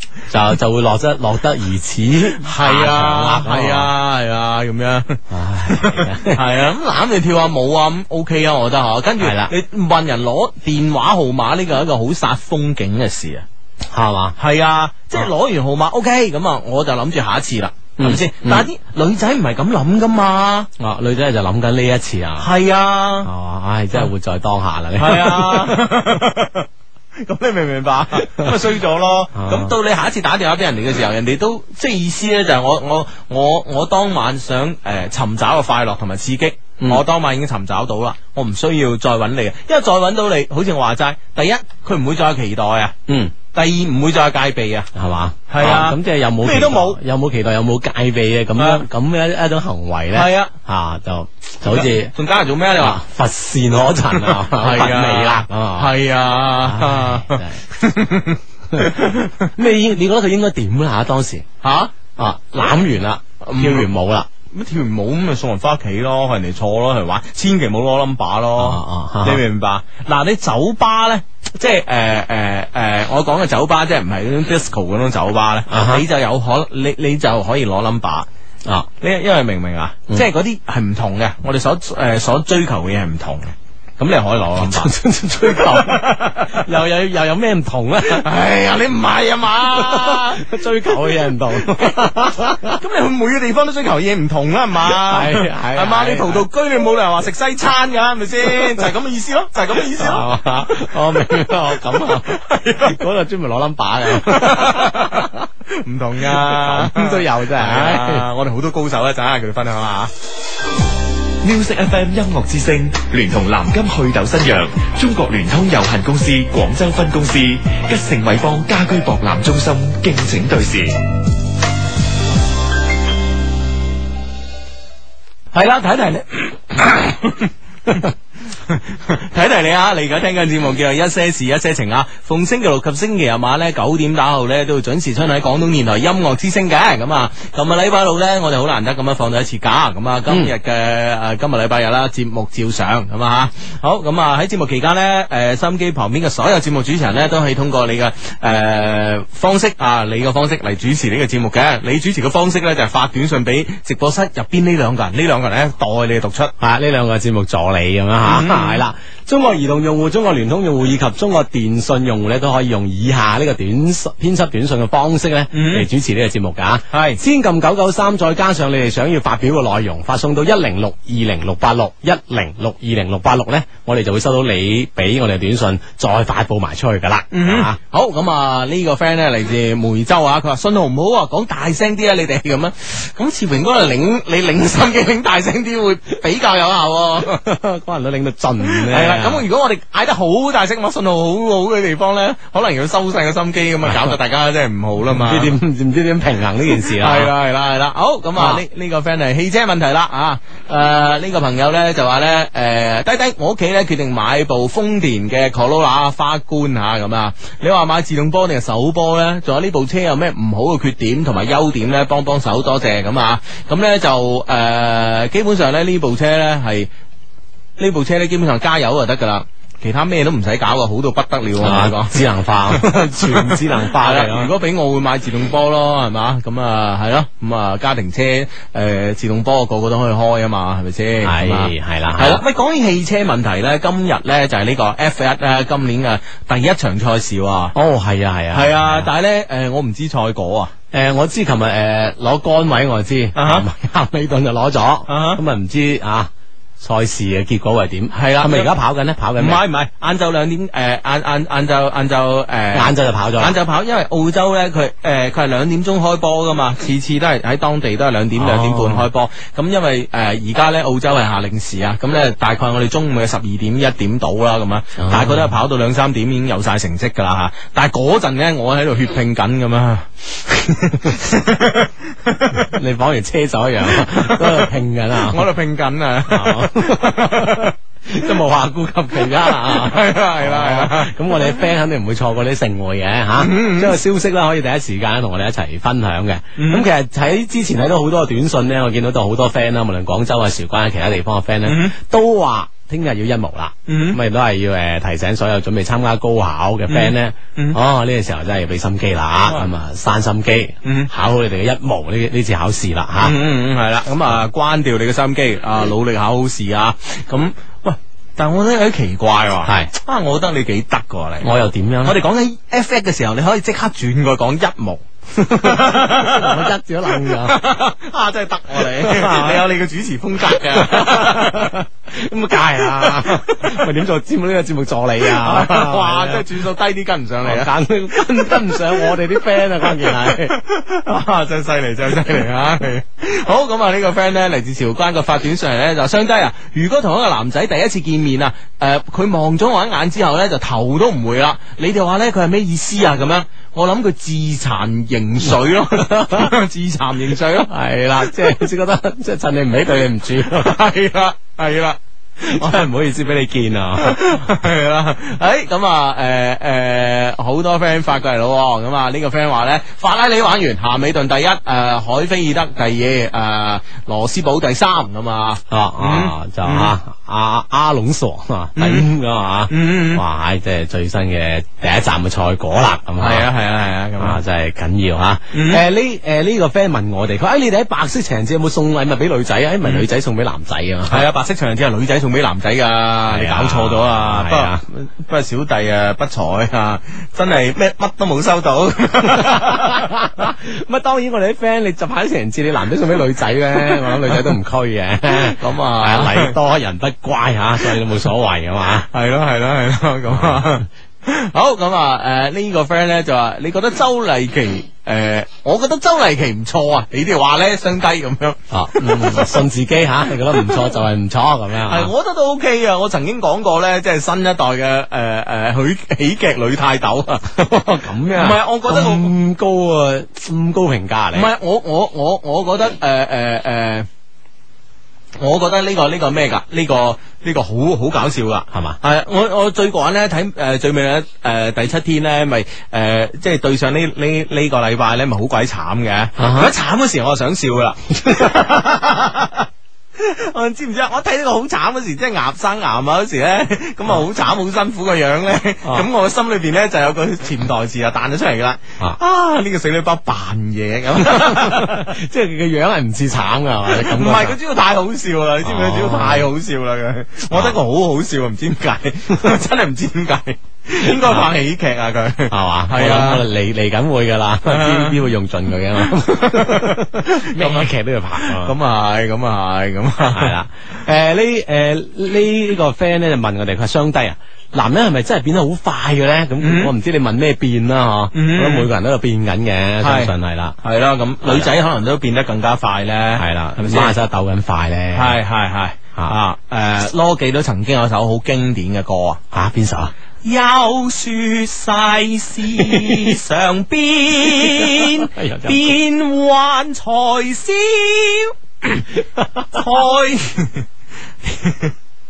就就會 落得落得如此系係啊，系，啊，系啊，咁样，系 唉啊，咁揽你跳下舞啊，咁 OK 啊，我觉得嗬。跟住係啦你问人攞电话号码呢个係一个好煞风景嘅事啊。係嘛？系啊，即系攞完号码 OK，咁啊，我就谂住下一次啦，系咪先？嗯但系啲女仔唔系咁谂噶嘛。啊，女仔就諗緊呢一次啊，系啊，啊，唉，真係活在當下啦，你系，啊。 咁你明唔明白？咁咪衰咗咯。啊咁到你下一次打電話俾人哋嘅時候，人哋都即係意思咧，就係我我我我當晚想诶寻找嘅快樂同埋刺激，嗯我當晚已經尋找到啦，我唔需要再揾你嘅，因為再揾到你，好似我話齋，第一佢唔會再有期待啊，嗯，第二唔會再有戒備啊。係嘛？係啊咁即係有冇咩期都待冇有冇期待，有冇戒備嘅咁啊樣咁嘅一一種行為咧？係啊，啊，就就好似仲加嚟做咩啊？你話啊乏善可陳啊，乏 係啊味啦，啊係啊唉，真係 咩？你你覺得佢應該點咧？嚇，當時吓啊，攬完啦，嗯跳完舞啦，咁跳完舞咁咪送人翻屋企咯，係人哋錯咯，係玩，千祈唔好攞 number 咯，啊啊啊你明唔明白？嗱，你酒吧咧，即係诶诶诶，誒我講嘅酒吧即係唔係嗰種 disco 嗰種酒吧咧，啊哈你就有可你你就可以攞 number。啊，你因為明唔明啊？嗯即係嗰啲係唔同嘅，我哋所誒、所追求嘅嘢係唔同嘅，咁你可以攞 number。追求又有又有咩唔同咧？哎呀，你唔係啊嘛？追求嘅嘢唔同， 咁你去每個地方都追求嘢唔同啦，係嘛？係係係嘛？係你陶陶居你冇理由話食西餐㗎，係咪 先？就係咁嘅意思咯，就係咁嘅意思咯。係嘛？哦我明啦，我咁啊，嗰度專門攞 number 嘅， 唔同噶，咁都有真係啊我哋好多高手咧，陣間佢哋分享下。 Music FM 音樂之聲聯同南金祛痘新藥、中國聯通有限公司廣州分公司、吉盛偉邦家居博覽中心敬請對視。系啦，睇睇你。睇提你啊！你而家聽緊節目叫做《一些事一些情》啊，逢星期六及星期日晚咧九點打後咧都會準時出喺廣東電台音樂之聲嘅咁啊。琴日禮拜六咧，我哋好難得咁樣放到一次假，咁啊今日嘅诶今日禮拜日啦，節目照常咁啊好咁啊喺節目期間咧，诶心機旁邊嘅所有節目主持人咧都可以通過你嘅诶方式啊，你嘅方式嚟主持呢個節目嘅。你主持嘅方式咧就係發短信俾直播啊室入邊呢兩個人，呢兩個人咧代你讀出。啊呢兩個節目助理咁樣嗯吓，係啦。中國移動用戶、中國聯通用戶以及中國電信用戶咧，都可以用以下呢個短編輯短信嘅方式咧嚟主持呢個節目㗎。係先撳九九三，再加上你哋想要發表嘅內容，發送到一零六二零六八六一零六二零六八六咧，我哋就會收到你俾我哋嘅短信，再發布埋出去㗎啦。嗯啊好咁啊！呢個 friend 咧嚟自梅州啊，佢話信號唔好啊，講大聲啲啊，你哋咁啊，咁似乎應該係領 你領心機領大聲啲會比較有效 喎。關人都拎到盡咧。係啦，咁如果我哋嗌得好大聲，話信號好好嘅地方咧，可能要收細個心機咁啊，搞到大家真係唔好啦嘛。唔知點唔知點平衡呢件事啊啦。系啦系啦系啦，好咁啊啊呢呢個 friend 係汽車問題啦啊，诶呢個朋友咧就話咧诶低低我屋企咧決定買部豐田嘅 Corolla 花冠吓咁啊，你話買自動波定係手波咧？仲有呢部車有咩唔好嘅缺點同埋優點咧？幫幫手，多謝咁啊！咁咧就诶、呃基本上咧呢部車咧係呢部車咧基本上加油就得噶啦，其他咩都唔使搞啊，好到不得了啊！我同你啊講。智能 化，全智能化係嚟啦，如咯。果俾我會買自動波咯，係嘛？咁啊係咯，咁啊家庭車诶、誒自動波個個都可以開啊嘛，係咪先？咁啊係係啦係啦。喂，講起汽車問題咧，今日咧就係呢個 F 一咧今年嘅第一場賽事喎。哦，係啊，係啊，係啊，但係咧诶，誒我唔知賽果啊。诶、呃我知琴日诶攞杆位我知，啊哈夏美頓就攞咗，哈咁啊唔知啊賽事嘅結果係點？係啦係咪而家跑緊咧？跑緊唔咩係唔係，晏晝兩點诶，誒晏晏晏晝晏晝呃诶。晏晝就跑咗啦，晏晝跑，因為澳洲咧佢呃誒佢係兩點鐘開波噶嘛，次次都係喺當地都係兩點哦兩點半開波。咁因為誒呃而家咧澳洲係夏令時啊，咁咧大概我哋中午嘅十二點一點到啦咁啊哦，大概都係跑到兩三點已經有晒成績㗎啦嚇。但係嗰陣咧我喺度血拼緊咁啊，你講完車哦手一樣， 都喺度拼緊啊 我，喺度拼緊哦啊。都冇話顧及其他啊。係啦係啦係啊嗯啦，咁我哋 friend 肯定唔會錯過呢啲盛會嘅吓，將個消息咧可以第一時間同我哋一齊分享嘅。嗯咁其實喺之前睇到好多嘅短信咧，我見到都好多 friend 啦，無論廣州啊、韶關啊、其他地方嘅 friend 咧，都話聽日要一模啦。嗯咁亦都係要诶提醒所有準備參加高考嘅 friend 咧，嗯哦呢個時候真係要俾心機啦，咁啊生心機，考好你哋嘅一模呢呢次考試啦吓。 嗯嗯嗯嗯，系啦，咁啊關掉你嘅心機啊，努力考好試啊，咁喂，但我覺得有啲奇怪喎，係啊，我覺得你幾得㗎你。我又點樣我咧？哋講緊 F 一嘅時候，你可以即刻轉過講一模。我一字都愣 咗。啊啊，真係得 我你，你有你嘅主持風格嘅。咁啊梗係啦， 喂點做節目呢個節目助理啊？哇，真係轉數低啲跟唔上嚟啊！簡直跟跟唔上我哋啲 friend 啊，關鍵係。哇，真係犀利，真係犀利啊！好咁啊，呢個 friend 咧嚟自韶關個發短上嚟咧就相低啊！如果同一個男仔第一次見面啊，誒佢望咗我一眼之後咧就頭都唔回啦，你哋話咧佢係咩意思啊？咁樣我諗佢自殘形水咯， 自殘形水咯，係啦，即係只覺得即係趁你唔起對你唔住，係啦，係啦。我真係唔好意思俾你見啊！系啦，诶咁啊，诶诶，好、多 friend 發過嚟咯喎，咁啊呢個 friend 話咧，法拉利玩完，夏美頓第一，诶、海菲爾德第二，诶、羅斯堡第三咁啊，啊啊就啊阿阿隆索啊第五噶嘛，嗯嗯嗯哇！即係最新嘅第一站嘅賽果啦，咁係啊係啊係啊咁啊啊，真係緊要吓。嗯誒呢誒呢個 friend 問我哋，佢話誒哎你哋喺白色情人節有冇送禮物俾女仔啊？誒唔係女仔送俾男仔啊嘛。係啊，白色情人節係女仔送俾男仔噶，你搞錯咗啊，不係啊過不過小弟啊不才啊，真係咩乜都冇收 到。 咁啊，當然我哋啲 friend，你就派啲情人節，你男仔送俾女仔咧， 我諗女仔都唔拘嘅。咁係啊啊，禮多人不乖吓，所以都冇所謂啊 嘛。系咯系咯系咯咁啊。好咁啊，诶、呢、個个 friend 咧就話：你覺得周麗淇诶、我覺得周麗淇唔錯啊，你哋話咧相低咁樣。啊，嗯信自己吓，你覺得唔錯就係唔錯咁樣係，啊。我覺得都 OK 啊！我曾經講過咧，即係新一代嘅诶诶許喜劇女泰斗啊，咁樣啊唔係，我覺得我咁高啊，咁高評價啊唔你。係我我我我覺得诶诶诶，我覺得呢、個呢、個咩㗎？呢、個呢、個好好搞笑㗎，係嘛系我我最過癮咧睇诶最尾咧诶第七天咧咪诶即係對上呢呢呢個禮拜咧咪好鬼慘嘅，啊哈佢 一慘嗰時我就想笑㗎啦。我知唔知啊？我睇呢個好慘嗰時，即係牙生牙啊嗰時咧，咁啊好慘好辛苦個樣咧，啊咁我心裏邊咧就有個潛台詞啊彈咗出嚟噶啦，啊啊呢個死女包扮嘢 咁。即係佢嘅樣係唔似 慘噶，係咪感唔覺係上佢主要太好笑啦，你知唔知？啊哦佢主要太好笑啦佢，我覺得佢好好笑啊，唔知點解，真係唔知點解，應該拍喜劇啊佢係。嘛？係啊我諗我嚟嚟緊會 噶啦，邊邊會用盡佢嘅，咩劇都要拍啊。咁啊係，咁啊係，咁啊系啦，诶呢诶呢個 friend 咧就問我哋，佢話相低啊，男人係咪真係變得好快嘅咧？咁嗯我唔知你問咩變啦，嗬，嗯我覺得每個人都喺度變緊嘅，係相信係啦，係啦，咁女仔可能都變得更加快咧，係啦，係咪孖先？手鬥緊快咧，係係係啊啊！誒，羅記都曾經有首好經典嘅歌啊。啊邊手啊？有說世事常變 哎呀真係，變幻才消， 才。